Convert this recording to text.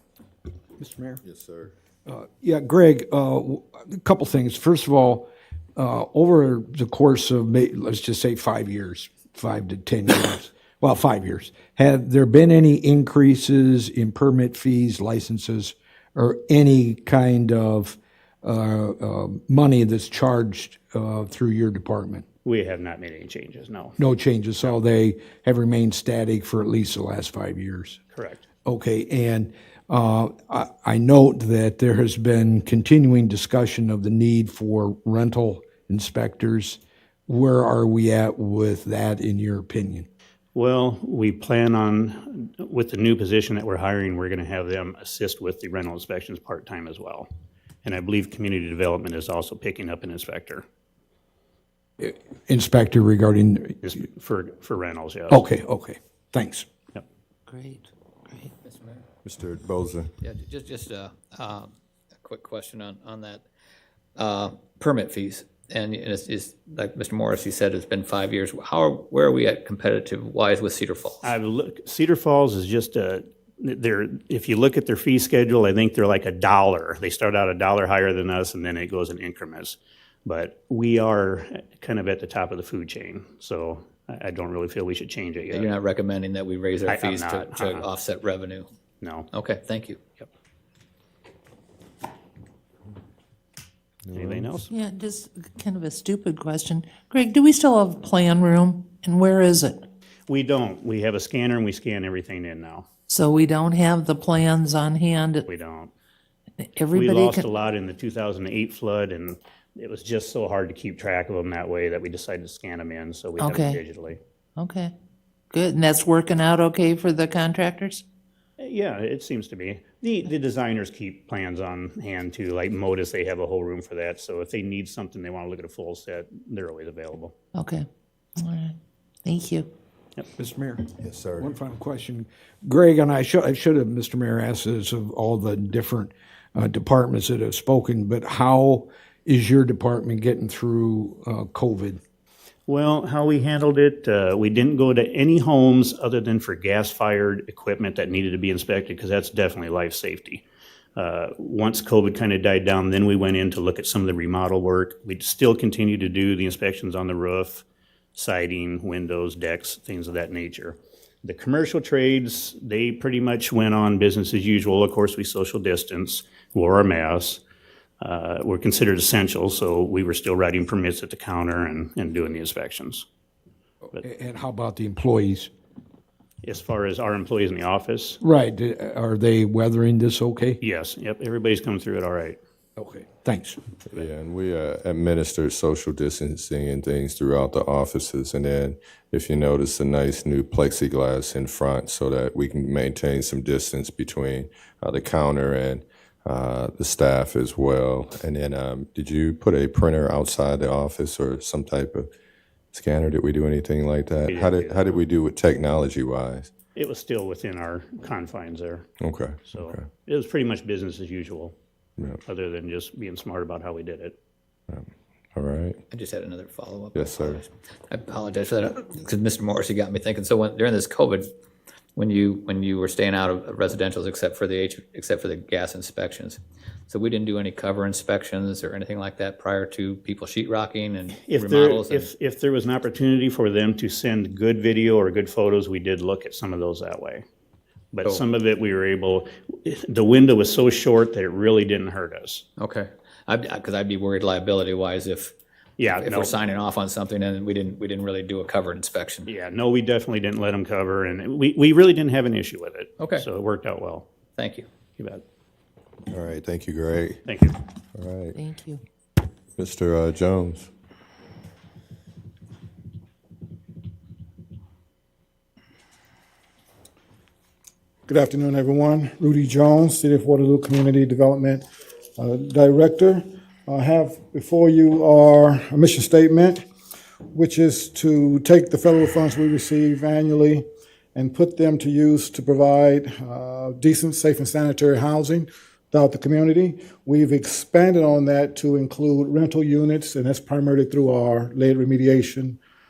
Mr. Mayor? Yes, sir. Yeah, Greg, uh, w- a couple things. First of all, uh, over the course of, may- let's just say five years, five to 10 years, well, five years, have there been any increases in permit fees, licenses, or any kind of uh, uh, money that's charged uh, through your department? We have not made any changes, no. No changes, so they have remained static for at least the last five years? Correct. Okay, and uh, I I note that there has been continuing discussion of the need for rental inspectors. Where are we at with that, in your opinion? Well, we plan on, with the new position that we're hiring, we're going to have them assist with the rental inspections part-time as well. And I believe community development is also picking up an inspector Inspector regarding, is for, for rentals, yes. okay, okay, thanks. Yep. Great, great. Mr. Boza. Yeah, ju- just, just a, a quick question on, on that. Uh, Permit fees, and it's, it's, like Mr. Morris, he said it's been five years. How, are where are we at competitive wise with Cedar Falls? I look, Cedar Falls is just a, they're, if you look at their fee schedule, I think they're like a dollar. They start out a dollar higher than us and then it goes in increments. But we are kind of at the top of the food chain, so I, I don't really feel we should change it yet. You're not recommending that we raise our fees to, not, Uh-huh. to offset revenue? No. Okay, thank you. Anything else? Yeah, just kind of a stupid question. Greg, do we still have a plan room? And where is it? We don't. We have a scanner and we scan everything in now. So we don't have the plans on hand. We don't. We Everybody lost a can, lot in the 2008 flood and it was just so hard to keep track of them that way that we decided to scan them in, so we have them Okay. digitally. okay, good. And that's working out okay for the contractors? Yeah, it seems to be. The, the designers keep plans on hand too, like Modus, they have a whole room for that. So if they need something, they want to look at a full set, they're always available. Okay, all right. Thank you. Mr. Mayor? Yes, sir. One final question. Greg, and I should, I should have, Mr. Mayor, asked this of all the different uh, departments that have spoken, but how is your department getting through uh, COVID? Well, how we handled it, uh, we didn't go to any homes other than for gas fired equipment that needed to be inspected because that's definitely life safety. Uh, once COVID kind of died down, then we went in to look at some of the remodel work. We'd still continue to do the inspections on the roof, siding, windows, decks, things of that nature. The commercial trades, they pretty much went on business as usual. Of course, we social distance, wore our masks uh, were considered essential, so we were still writing permits at the counter and, and doing the inspections. A- And how about the employees? As far as our employees in the office, Right, d- are they weathering this okay? yes, yep, everybody's come through it all right. Okay, thanks. Yeah, and we uh, administer social distancing and things throughout the offices. And then, if you notice, a nice new plexiglass in front so that we can maintain some distance between uh, the counter and uh, the staff as well. And then, um, did you put a printer outside the office or some type of scanner? Did we do anything like that? How did how did we do with technology wise? It was still within our confines there, Okay. so it was pretty much business as usual, other than just being smart about how we did it. All right. I just had another follow-up. Yes, sir. I apologize for that, because Mr. Morrissey got me thinking. So when, during this COVID, when you, when you were staying out of residential's except for the, H except for the gas inspections, so we didn't do any cover inspections or anything like that prior to people sheetrocking and If there, remodels? and- if, if there was an opportunity for them to send good video or good photos, we did look at some of those that way. But some of it, we were able, the window was so short that it really didn't hurt us. Okay, I'd, because I'd be worried liability-wise if, Yeah, if no. we're signing off on something and we didn't, we didn't really do a cover inspection. Yeah, no, we definitely didn't let them cover, and we, we really didn't have an issue with it. Okay. So it worked out well. Thank you. You bet. All right. Thank you, Greg. Thank you. All right, Thank you. Mr. Uh, Jones. Good afternoon, everyone. Rudy Jones, City of Waterloo Community Development uh, Director. I have before you our mission statement, which is to take the federal funds we receive annually and put them to use to provide uh, decent, safe, and sanitary housing throughout the community. We've expanded on that to include rental units, and that's primarily through our lead remediation